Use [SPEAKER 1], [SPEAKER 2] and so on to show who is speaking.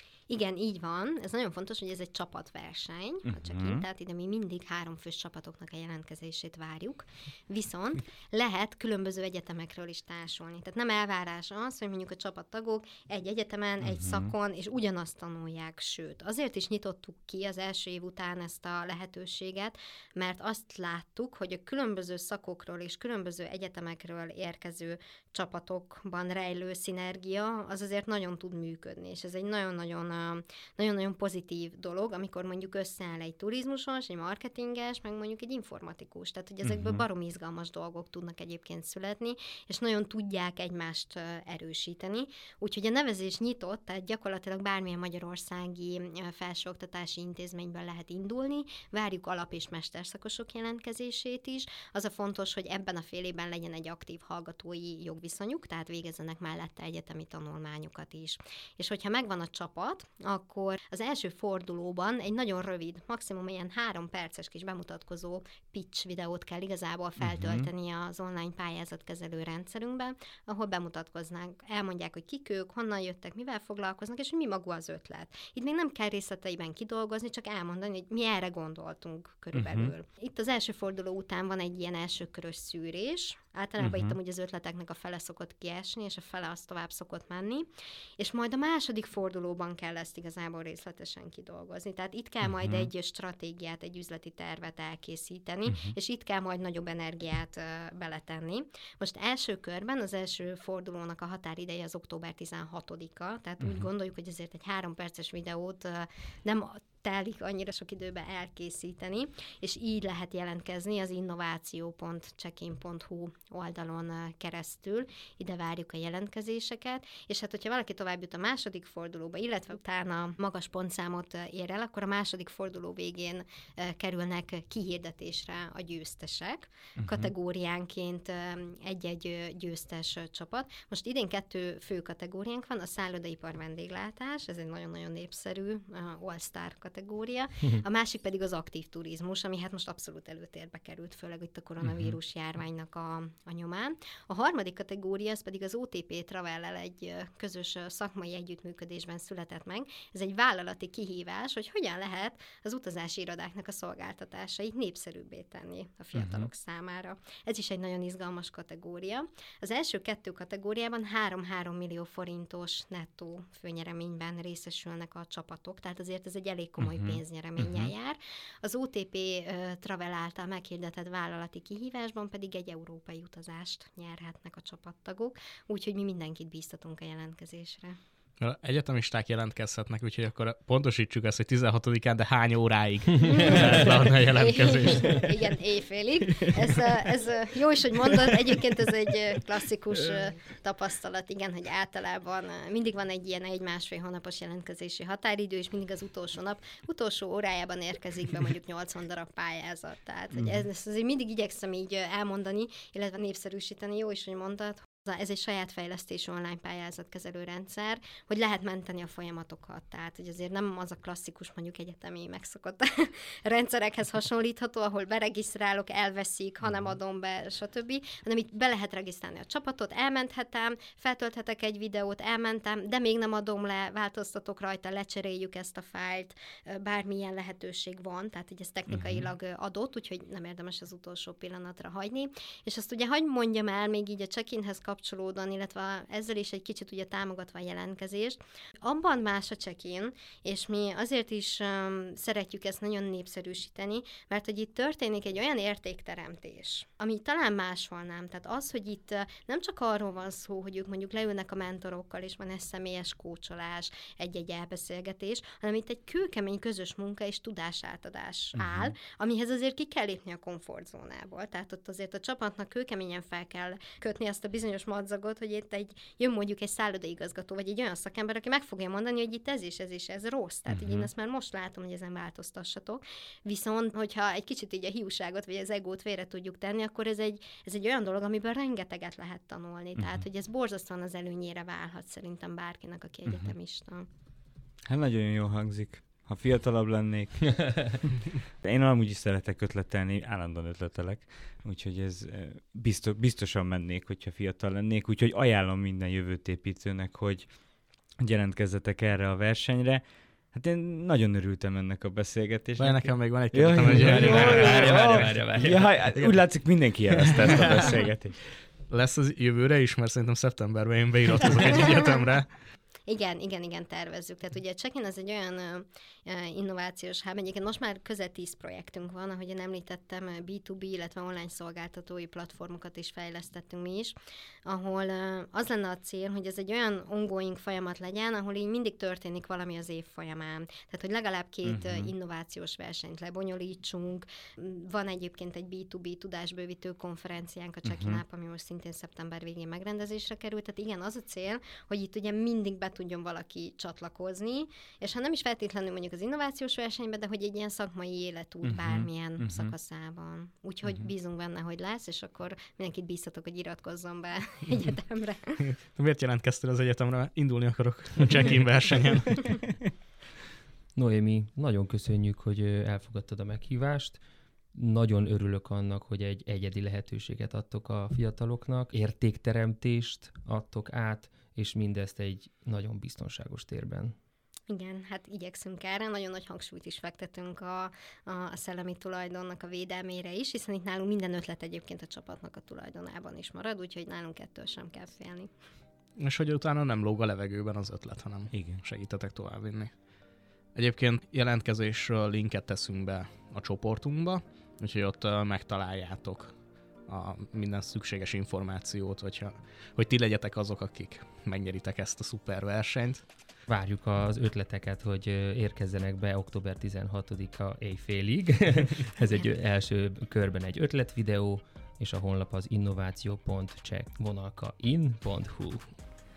[SPEAKER 1] Igen, így van. Ez nagyon fontos, hogy ez egy csapatverseny, uh-huh. csak én, tehát ide mi mindig három fős csapatoknak a jelentkezését várjuk. Viszont lehet különböző egyetemekről is társulni. Tehát nem elvárás az, hogy mondjuk a csapattagok egy egyetemen, uh-huh. egy mhm. szakon, és ugyanazt tanulják, sőt. Azért is nyitottuk ki az első év után ezt a lehetőséget, mert azt láttuk, hogy a különböző szakokról és különböző egyetemekről érkező csapatokban rejlő szinergia, az azért nagyon tud működni, és ez egy nagyon-nagyon nagyon-nagyon pozitív dolog, amikor mondjuk összeáll egy turizmusos, egy marketinges, meg mondjuk egy informatikus. Tehát, hogy ezekből uh-huh. barom izgalmas dolgok tudnak egyébként születni, és nagyon tudják egymást erősíteni. Úgyhogy a nevezés nyitott, tehát gyakorlatilag bármilyen magyarországi felsőoktatási intézményben lehet indulni, várjuk alap- és mesterszakosok jelentkezését is. Az a fontos, hogy ebben a fél évben legyen egy aktív hallgatói jogviszonyuk, tehát végezzenek mellette egyetemi tanulmányokat is. És hogyha megvan a csapat, akkor az első fordulóban egy nagyon rövid, maximum ilyen három perces kis bemutatkozó pitch videót kell igazából mhm. feltölteni uh-huh. az online pályázatkezelő rendszerünkbe, ahol bemutatkoznánk, elmondják, hogy kik ők, honnan jöttek, mivel foglalkoznak, és hogy mi maga az ötlet. Itt még nem kell részleteiben kidolgozni, csak elmondani, hogy mi erre gondoltunk körülbelül. Uh-huh. Itt az első forduló után van egy ilyen elsőkörös szűrés, Általában uh-huh. itt amúgy az ötleteknek a fele szokott kiesni, és a fele az tovább szokott menni, és majd a második fordulóban kell ezt igazából részletesen kidolgozni. Tehát itt kell uh-huh. majd egy stratégiát, egy üzleti tervet elkészíteni, uh-huh. és itt kell majd nagyobb energiát uh, beletenni. Most első körben az első fordulónak a határideje az október 16-a, tehát uh-huh. úgy gondoljuk, hogy ezért egy három perces videót uh, nem telik annyira sok időbe elkészíteni, és így lehet jelentkezni az innováció.checkin.hu oldalon keresztül. Ide várjuk a jelentkezéseket, és hát hogyha valaki tovább jut a második fordulóba, illetve utána magas pontszámot ér el, akkor a második forduló végén kerülnek kihirdetésre a győztesek. Uh-huh. Kategóriánként egy-egy győztes csapat. Most idén kettő fő kategóriánk van, a szállodaipar vendéglátás, ez egy nagyon-nagyon népszerű all-star kategória, kategória, a másik pedig az aktív turizmus, ami hát most abszolút előtérbe került, főleg itt a koronavírus mhm. járványnak a, a nyomán. A harmadik kategória, az pedig az OTP travel egy közös szakmai együttműködésben született meg. Ez egy vállalati kihívás, hogy hogyan lehet az utazási irodáknak a szolgáltatásait népszerűbbé tenni a fiatalok uh-huh. számára. Ez is egy nagyon izgalmas kategória. Az első kettő kategóriában 3-3 millió forintos nettó főnyereményben részesülnek a csapatok, tehát azért ez egy elég komoly komoly uh-huh. pénznyereménye uh-huh. jár. Az OTP Travel által meghirdetett vállalati kihívásban pedig egy európai utazást nyerhetnek a csapattagok, úgyhogy mi mindenkit bíztatunk a jelentkezésre.
[SPEAKER 2] Egyetemisták jelentkezhetnek, úgyhogy akkor pontosítsuk ezt, hogy 16-án, de hány óráig lehet a jelentkezést.
[SPEAKER 1] Igen, éjfélig. Ez, ez jó is, hogy mondod. Egyébként ez egy klasszikus tapasztalat, igen, hogy általában mindig van egy ilyen egy-másfél hónapos jelentkezési határidő, és mindig az utolsó nap, utolsó órájában érkezik be mondjuk 80 darab pályázat. Tehát hogy ez, ez azért mindig igyekszem így elmondani, illetve népszerűsíteni. Jó is, hogy mondtad, ez egy saját fejlesztésű online pályázatkezelő rendszer, hogy lehet menteni a folyamatokat. Tehát, hogy azért nem az a klasszikus, mondjuk egyetemi megszokott rendszerekhez hasonlítható, ahol beregisztrálok, elveszik, ha nem mhm. adom be, stb., hanem itt be lehet regisztrálni a csapatot, elmenthetem, feltölthetek egy videót, elmentem, de még nem adom le, változtatok rajta, lecseréljük ezt a fájlt, bármilyen lehetőség van, tehát hogy ez technikailag mhm. adott, úgyhogy nem érdemes az utolsó pillanatra hagyni. És azt ugye, hogy mondjam el, még így a check-inhez kapcsolódóan, illetve ezzel is egy kicsit ugye támogatva a jelentkezést. Abban más a check-in, és mi azért is um, szeretjük ezt nagyon népszerűsíteni, mert hogy itt történik egy olyan értékteremtés, ami talán máshol nem. Tehát az, hogy itt nem csak arról van szó, hogy ők mondjuk leülnek a mentorokkal, és van egy személyes kócsolás, egy-egy elbeszélgetés, hanem itt egy kőkemény közös munka és tudásátadás uh-huh. áll, amihez azért ki kell lépni a komfortzónából. Tehát ott azért a csapatnak kőkeményen fel kell kötni azt a bizonyos madzagot, hogy itt egy, jön mondjuk egy szállodaigazgató, vagy egy olyan szakember, aki meg fogja mondani, hogy itt ez is, ez is, ez rossz. Tehát uh-huh. én mhm. ezt már most látom, hogy ezen változtassatok. Viszont, hogyha egy kicsit így a hiúságot, vagy az egót félre tudjuk tenni, akkor ez egy, ez egy olyan dolog, amiből rengeteget lehet tanulni. Uh-huh. Tehát, hogy ez borzasztóan az előnyére válhat szerintem bárkinek, aki uh-huh. egyetemista.
[SPEAKER 3] Hát nagyon jó hangzik ha fiatalabb lennék. De én amúgy is szeretek ötletelni, állandóan ötletelek, úgyhogy ez biztos, biztosan mennék, hogyha fiatal lennék, úgyhogy ajánlom minden jövőtépítőnek, hogy jelentkezzetek erre a versenyre. Hát én nagyon örültem ennek a beszélgetésnek.
[SPEAKER 2] Várj, nekem még van egy kérdésem, hogy várja,
[SPEAKER 3] várja, Úgy látszik, mindenki jelezte ezt a beszélgetést.
[SPEAKER 2] Lesz az jövőre is, mert szerintem szeptemberben én beiratkozok egy egyetemre.
[SPEAKER 1] Igen, igen, igen, tervezzük. Tehát ugye a Check-in az egy olyan innovációs hub, egyébként most már közel 10 projektünk van, ahogy én említettem, B2B, illetve online szolgáltatói platformokat is fejlesztettünk mi is, ahol az lenne a cél, hogy ez egy olyan ongoing folyamat legyen, ahol így mindig történik valami az év folyamán. Tehát, hogy legalább két uh-huh. innovációs versenyt lebonyolítsunk. Van egyébként egy B2B tudásbővítő konferenciánk, a Check-in uh-huh. app, ami most szintén szeptember végén megrendezésre került. Tehát igen, az a cél, hogy itt ugye mindig be tudjon valaki csatlakozni, és ha nem is feltétlenül mondjuk az innovációs versenyben, de hogy egy ilyen szakmai életút uh-huh, bármilyen uh-huh. szakaszában. Úgyhogy uh-huh. bízunk benne, hogy lesz, és akkor mindenkit bíztatok, hogy iratkozzon be egyetemre.
[SPEAKER 2] Miért jelentkeztél az egyetemre? Indulni akarok a check-in versenyen.
[SPEAKER 4] Noémi, nagyon köszönjük, hogy elfogadtad a meghívást. Nagyon örülök annak, hogy egy egyedi lehetőséget adtok a fiataloknak, értékteremtést adtok át, és mindezt egy nagyon biztonságos térben.
[SPEAKER 1] Igen, hát igyekszünk erre, nagyon nagy hangsúlyt is fektetünk a, a, a szellemi tulajdonnak a védelmére is, hiszen itt nálunk minden ötlet egyébként a csapatnak a tulajdonában is marad, úgyhogy nálunk ettől sem kell félni.
[SPEAKER 2] És hogy utána nem lóg a levegőben az ötlet, hanem Igen. segítetek továbbvinni. Egyébként jelentkezésről linket teszünk be a csoportunkba, úgyhogy ott megtaláljátok a minden szükséges információt, hogyha, hogy ti legyetek azok, akik megnyeritek ezt a szuper versenyt.
[SPEAKER 4] Várjuk az ötleteket, hogy érkezzenek be október 16-a éjfélig. Ez egy első körben egy ötletvideó, és a honlap az innováció.check vonalka in.hu.